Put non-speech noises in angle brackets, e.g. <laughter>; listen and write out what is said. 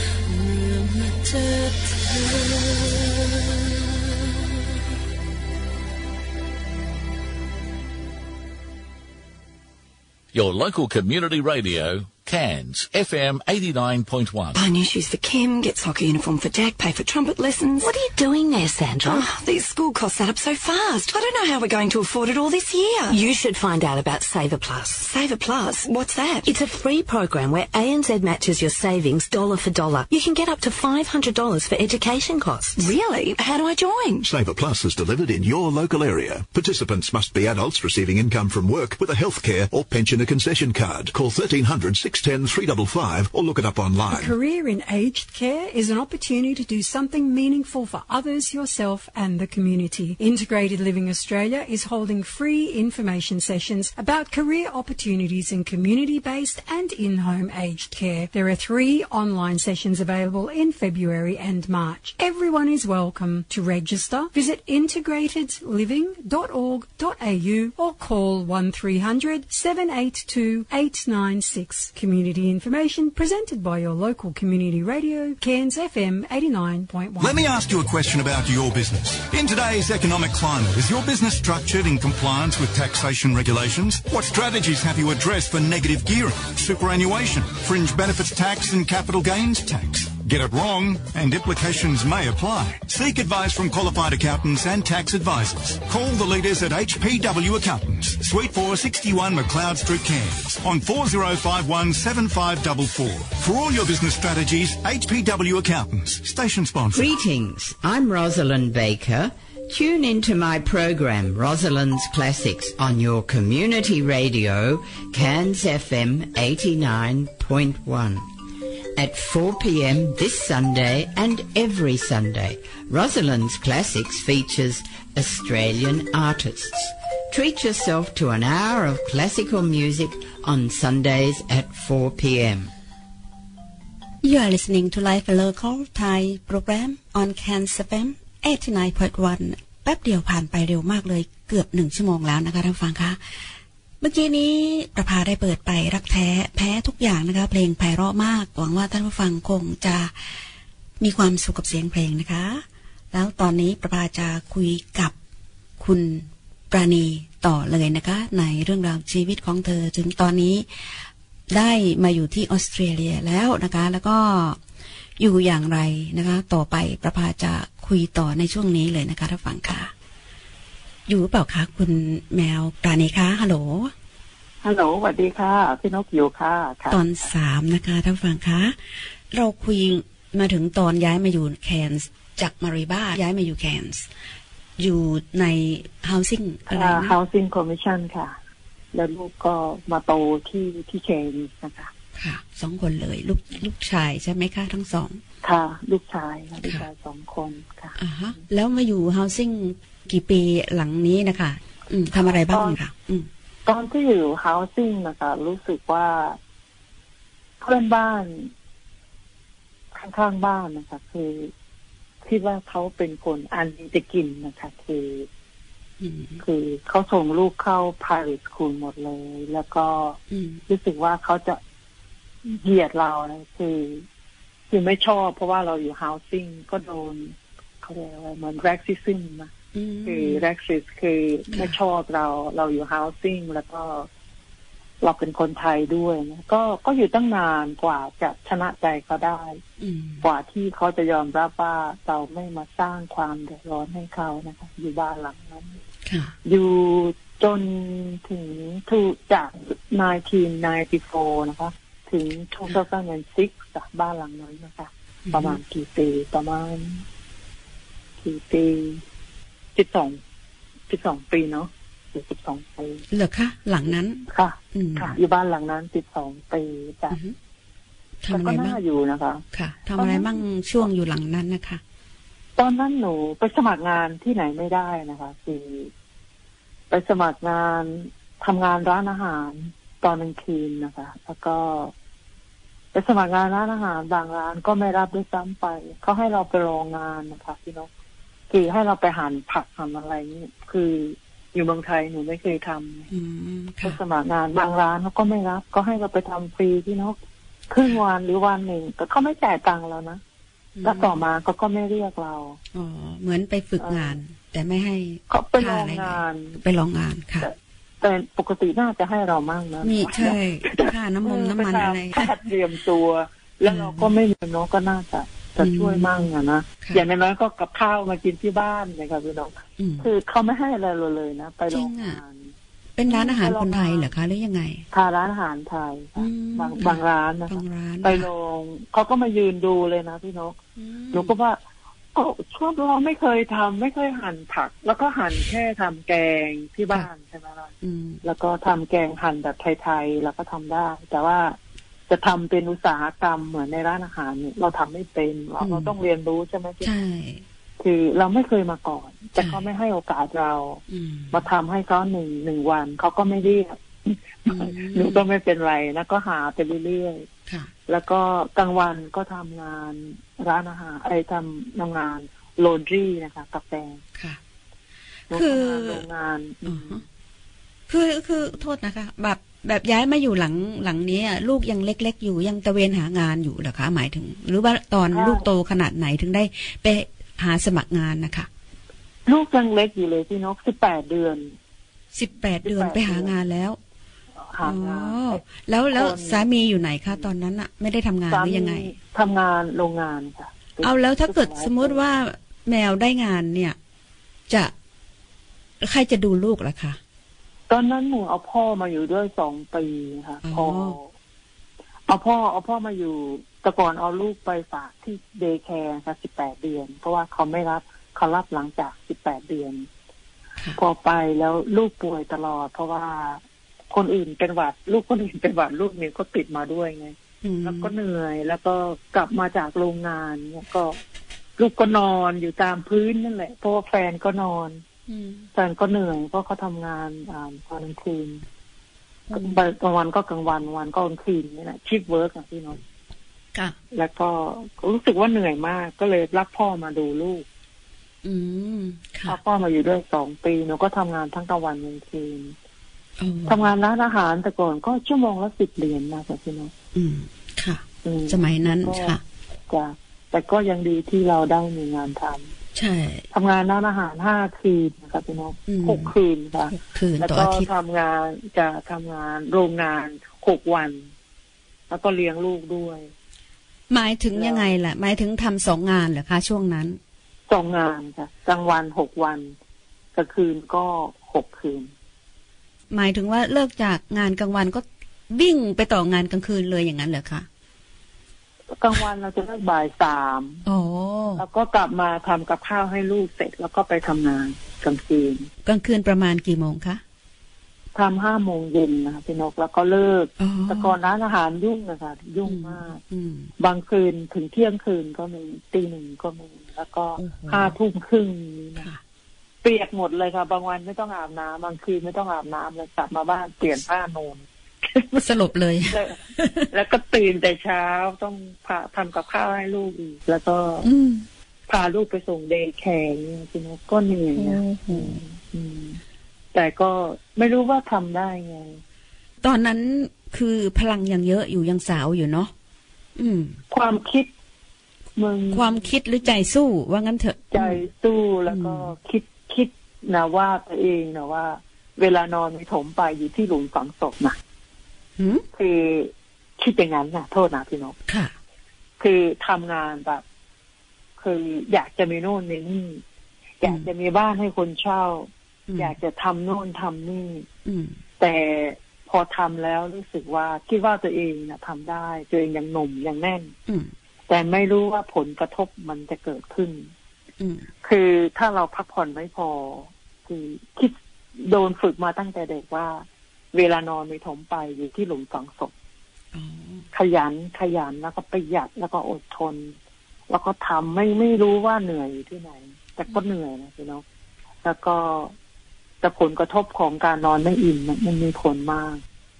เมื่อมาเจอเธอ Your local community radio, Cairns FM 89.1. Buy new shoes for Kim, get soccer uniform for Jack, pay for trumpet lessons. What are you doing there, Sandra? Oh, these school costs add up so fast. I don't know how we're going to afford it all this year. You should find out about Saver Plus. Saver Plus, what's that? It's a free program where ANZ matches your savings dollar for dollar. You can get up to $500 for education costs. really? How do I join? Saver Plus is delivered in your local area. Participants must be adults receiving income from work with a healthcare or pensioner concession card. Call 1300 600 610 355 or look it up A online. career in aged care is an opportunity to do something meaningful for others, yourself, and the community. Integrated Living Australia is holding free information sessions about career opportunities in community based and in home aged care. There are three online sessions available in February and March. Everyone is welcome to register. Visit integratedliving.org.au or call 1300 782 896. Community information presented by your local community radio, Cairns FM 89.1. Let me ask you a question about your business. In today's economic climate, is your business structured in compliance with taxation regulations? What strategies have you addressed for negative gearing, superannuation, fringe benefits tax, and capital gains tax? Get it wrong, and implications may apply. Seek advice from qualified accountants and tax advisors. Call the leaders at HPW Accountants, Suite 461 McLeod Street, Cairns, on 4051 7544. For all your business strategies, HPW Accountants, station sponsor. Greetings, I'm Rosalind Baker. Tune into my program, Rosalind's Classics, on your community radio, Cairns FM 89.1. At 4 p.m. this Sunday and every Sunday, Rosalind's Classics features Australian artists. Treat yourself to an hour of classical music on Sundays at 4 p.m. You are listening to Live Local Thai program on Cancer FM 89.1 แป๊บเดียวผ่านไปเร็วมากเลยเกือบหนึ่งชั่วโมงแล้วนะคะท่านผู้ฟังคะ เมื่อกี้นี้ประภาได้เปิดไปรักแท้แพ้ทุกอย่างนะคะ เพลงไพเราะมาก หวังว่าท่านผู้ฟังคงจะมีความสุขกับเสียงเพลงนะคะ แล้วตอนนี้ประภาจะคุยกับคุณปราณีต่อเลยนะคะ ในเรื่องราวชีวิตของเธอถึงตอนนี้ ได้มาอยู่ที่ออสเตรเลียแล้วนะคะ แล้วก็อยู่อย่างไรนะคะ ต่อไปประภาจะคุยต่อในช่วงนี้เลยนะคะท่านผู้ฟังค่ะ อยู่หรือเปล่าคะคุณแมวปราณีคะฮัลโหล ฮัลโหลสวัสดีค่ะ พี่นกอยู่ค่ะค่ะ ตอนสามนะคะท่านผู้ฟังคะเราคุยมาถึงตอนย้ายมาอยู่แคนส์จากมาริบ้าย้ายมาอยู่แคนส์อยู่ใน housing อะไร อ่า นะ housing commission ค่ะ แล้วลูกก็มาโตที่ที่เชนนะคะ ค่ะสองคนเลยลูกลูกชายใช่ไหมคะทั้งสอง ค่ะ ลูกชายค่ะลูกชายสองคนค่ะ อ่าฮะแล้วมาอยู่ housing กี่ปีหลังนี้นะคะอืมทำอะไรบ้างคะอืม ตอนที่อยู่ housing นะคะ รู้สึกว่าเพื่อนบ้าน ข้างๆบ้านนะคะ คือคิดว่าเขาเป็นคนอันจะกินนะคะ คือ อืม คือเขาส่งลูกเข้า private school หมดเลย แล้วก็ อืม รู้สึกว่าเขาจะเหยียดเรานะคือ คือไม่ชอบ เพราะว่าเราอยู่ housing ก็โดนเขาเรียกอะไรเหมือน racism นะคือ racist คือไม่ชอบเรา เราอยู่ housing แล้วก็เราเป็นคนไทยด้วยนะก็ก็อยู่ตั้งนานกว่าจะชนะใจเขาได้ อืม กว่าที่เขาจะยอมรับว่าเราไม่มาสร้างความเดือดร้อนให้เขานะคะ อยู่บ้านหลังนั้น ค่ะ อยู่จนถึงถูกจาก 1994 นะคะ ถึง2006จากบ้านหลังนั้นนะคะ อืม ประมาณกี่ปี ประมาณ กี่ปี12 12 ปีเนาะ12ปี เหรอคะหลังนั้น ค่ะ อืม ค่ะ อยู่บ้านหลังนั้น 12 ปีจ้ะ อือฮึ แต่ ทำอะไร ก็ บ้า น่าง อยู่นะคะ ค่ะทำอะไรบ้างช่วงอยู่หลังนั้นนะคะ ตอนนั้นหนูไปสมัครงานที่ไหนไม่ได้นะคะคือไปสมัครงานทำงานร้านอาหารตอนกลางคืนนะคะ แล้วก็ ไปสมัครงานร้านอาหารบางร้านก็ไม่รับด้วยซ้ำไปเขาให้เราไปโรงงานนะคะพี่นกคือให้เราไปหั่นผักหั่นอะไรนี่คืออยู่เมืองไทยหนูไม่เคยทำ อืม ก็ ค่ะ สมัครงานบางร้านเขาก็ไม่รับ ก็ให้เราไปทำฟรีพี่นกครึ่งวันหรือวันหนึ่งแต่เขาไม่จ่ายตังค์เรานะ อืม แล้วต่อมาเขาก็ไม่เรียกเรา อ๋อเหมือนไปฝึกงาน แต่ไม่ให้ เขาไปล ค่า อง อะไรเล งาย น ไปลองงานค่ะ แต่ปกติน่าจะให้เรามั่งนะ มีใช่ค่าน้ำมันน้ำมันอะไร ค่าเตรียมตัว แล้วเราก็ไม่มีเน้องก็น่าจะจะช่วยมั่งอะนะ ค่ะ อย่างน้อยๆก็กับข้าวมากินที่บ้านเลยค่ะพี่น้อง อืม คือเขาไม่ให้อะไรเราเลยนะไปโรง จริง งา อะ น เป็นร้านอาหารคนไทยเหรอคะหรือยังไง ทาร้านอาหารไทยค่ะ อืม บางบางร้านนะ บา คะ งร้าน ไปโรงเขาก็มายืนดูเลยนะพี่นก อืม หนูก็ว่าก็ช่วงเราไม่เคยทำไม่เคยหั่นผัก แล้วก็หั่นแค่ทำแกงที่บ้านใช่ไหมล่ะ อืม แล้วก็ทำแกงหั่นแบบไทยๆเราก็ทำได้ แต่ว่า จะทำเป็นอุตสาหกรรมเหมือนในร้านอาหารเนี่ยเราทำไม่เป็นเรา อืม เราต้องเรียนรู้ใช่ไหมพี่ ใช่ คือเราไม่เคยมาก่อน แต่ ใช่ เขาไม่ให้โอกาสเรา อืม มาทำให้เขาหนึ่งหนึ่งวันเขาก็ไม่เรียก อืม หนูก็ไม่เป็นไรนะก็หาไปเรื่อยๆ ค่ะ แล้วก็กลางวันก็ทำงานร้านอาหารไอ้ยทำทำงานโลนดรีนะคะกับแฟน ค่ะ หนู คือ ทำงานโรงงานอืม คือคือโทษนะคะ แบบแบบย้ายมาอยู่หลังหลังนี้อะลูกยังเล็ก ๆ อยู่ยังตะเวนหางานอยู่เหรอคะหมายถึง หรือว่าตอนลูกโตขนาดไหนถึงได้ไปหาสมัครงานนะคะ ลูกยังเล็กอยู่เลยพี่นกสิบแปดเดือน สิบแปดเดือนไปหางานแล้ว หางาน อ๋อแล้วแล้วสามีอยู่ไหนคะตอนนั้นอะไม่ได้ทำงานหรือยังไง ทำงานโรงงานค่ะ เอาแล้วถ้าเกิดสมมติว่าแมวได้งานเนี่ย จะใครจะดูลูกล่ะคะ ตอนนั้นหนูเอาพ่อมาอยู่ด้วยสองปีค่ะ อ๋อ พอเอาพ่อเอาพ่อมาอยู่แต่ก่อนเอาลูกไปฝากที่เดย์แคร์ค่ะสิบแปดเดือน เพราะว่าเขาไม่รับเขารับหลังจากสิบแปดเดือน พอไปแล้วลูกป่วยตลอด เพราะว่าคนอื่นเป็นหวัด ลูกคนอื่นเป็นหวัดลูกนี้ก็ติดมาด้วยไง อืม แล้วก็เหนื่อย แล้วก็กลับมาจากโรงงานเนี่ยก็ลูกก็นอนอยู่ตามพื้นนั่นแหละเพราะว่าแฟนก็นอนแฟนก็เหนื่อยเพราะเขาทำงานอ่าตอนกลางคืน อืม กลางวันก็กลางวันวันก็กลางคืนนี่แหละชีพเวิร์กอะพี่น้อง ค่ะ แล้วก็รู้สึกว่าเหนื่อยมากก็เลยรับพ่อมาดูลูก อืมค่ะ เอาพ่อมาอยู่ด้วยสองปีหนูก็ทำงานทั้งกลางวันกลางคืน อ๋อ ทำงานร้านอาหารแต่ก่อนก็ชั่วโมงละสิบเหรียญนะคะพี่น้อง อืมค่ะ อื สมัยนั้น ก็ ค่ะ จ้ะแต่ก็ยังดีที่เราได้มีงานทำ ใช่ ทำงานร้านอาหารห้าคืนนะคะพี่น้อง อืม หกคืนค่ะ คืน แล้ว ต่อ ก็ อาทิตย์ ทำงานจะทำงานโรงงานหกวัน แล้วก็เลี้ยงลูกด้วย หมายถึงยังไงล่ะ หมายถึงทำสองงานเหรอคะช่วงนั้น สองงานค่ะกลางวันหกวันกลางคืนก็หกคืน หมายถึงว่าเลิกจากงานกลางวันก็วิ่งไปต่องานกลางคืนเลยอย่างนั้นเหรอคะ กลางวันเราจะเลิกบ่ายสาม อ๋อ แล้วก็กลับมาทำกับข้าวให้ลูกเสร็จแล้วก็ไปทำงานกลางคืน กลางคืนประมาณกี่โมงคะ ทำห้าโมงเย็นนะคะพี่นกแล้วก็เลิก อ๋อ แต่ก่อนร้านอาหารยุ่งนะคะยุ่งมาก อืม บางคืนถึงเที่ยงคืนก็มีตีหนึ่งก็มีแล้วก็ โอ้โห ห้าทุ่มครึ่งนี่นะ ค่ะ เปียกหมดเลยค่ะ บางวันไม่ต้องอาบน้ำบางคืนไม่ต้องอาบน้ำเลยกลับมาบ้านเปลี่ยนผ้าน <laughs> อน สลบเลย แล้วแล้วก็ตื่นแต่เช้าต้องพาทำกับข้าวให้ลูกอีกแล้วก็ อืม พาลูกไปส่งเดย์แคร์เนี่ยพี่นกก็เหนื่อย โอ้ นะ โห อืมแต่ก็ไม่รู้ว่าทำได้ไง ตอนนั้นคือพลังยังเยอะอยู่ยังสาวอยู่เนาะอืม ความคิดมึง ความคิดหรือใจสู้ว่างั้นเถอะ ใจสู้แล้วก็คิดคิดนะว่าตัวเองนะว่า เวลานอนมีถมไปอยู่ที่หลุมฝังศพนะ อืม คือคิดอย่างนั้นนะโทษนะพี่นก ค่ะ คือทำงานแบบคืออยากจะมีโน่นมีนี่ อยากจะมีบ้านให้คนเช่า อืม อยากจะทำโน่นทำนี่ อืม แต่พอทำแล้วรู้สึกว่าคิดว่าตัวเองนะทำได้ ตัวเองยังหนุ่มยังแน่น อืม แต่ไม่รู้ว่าผลกระทบมันจะเกิดขึ้น อืม คือถ้าเราพักผ่อนไม่พอ คือคิดโดนฝึกมาตั้งแต่เด็กว่า เวลานอนมีถมไปอยู่ที่หลุมฝังศพ อ๋อ ขยันขยันแล้วก็ประหยัดแล้วก็อดทน แล้วก็ทำไม่ไม่รู้ว่าเหนื่อยอยู่ที่ไหน แต่ก็เหนื่อยนะพี่น้องแล้วก็แต่ผลกระทบของการนอนไม่อิ่มเนี่ยมันมีผลมาก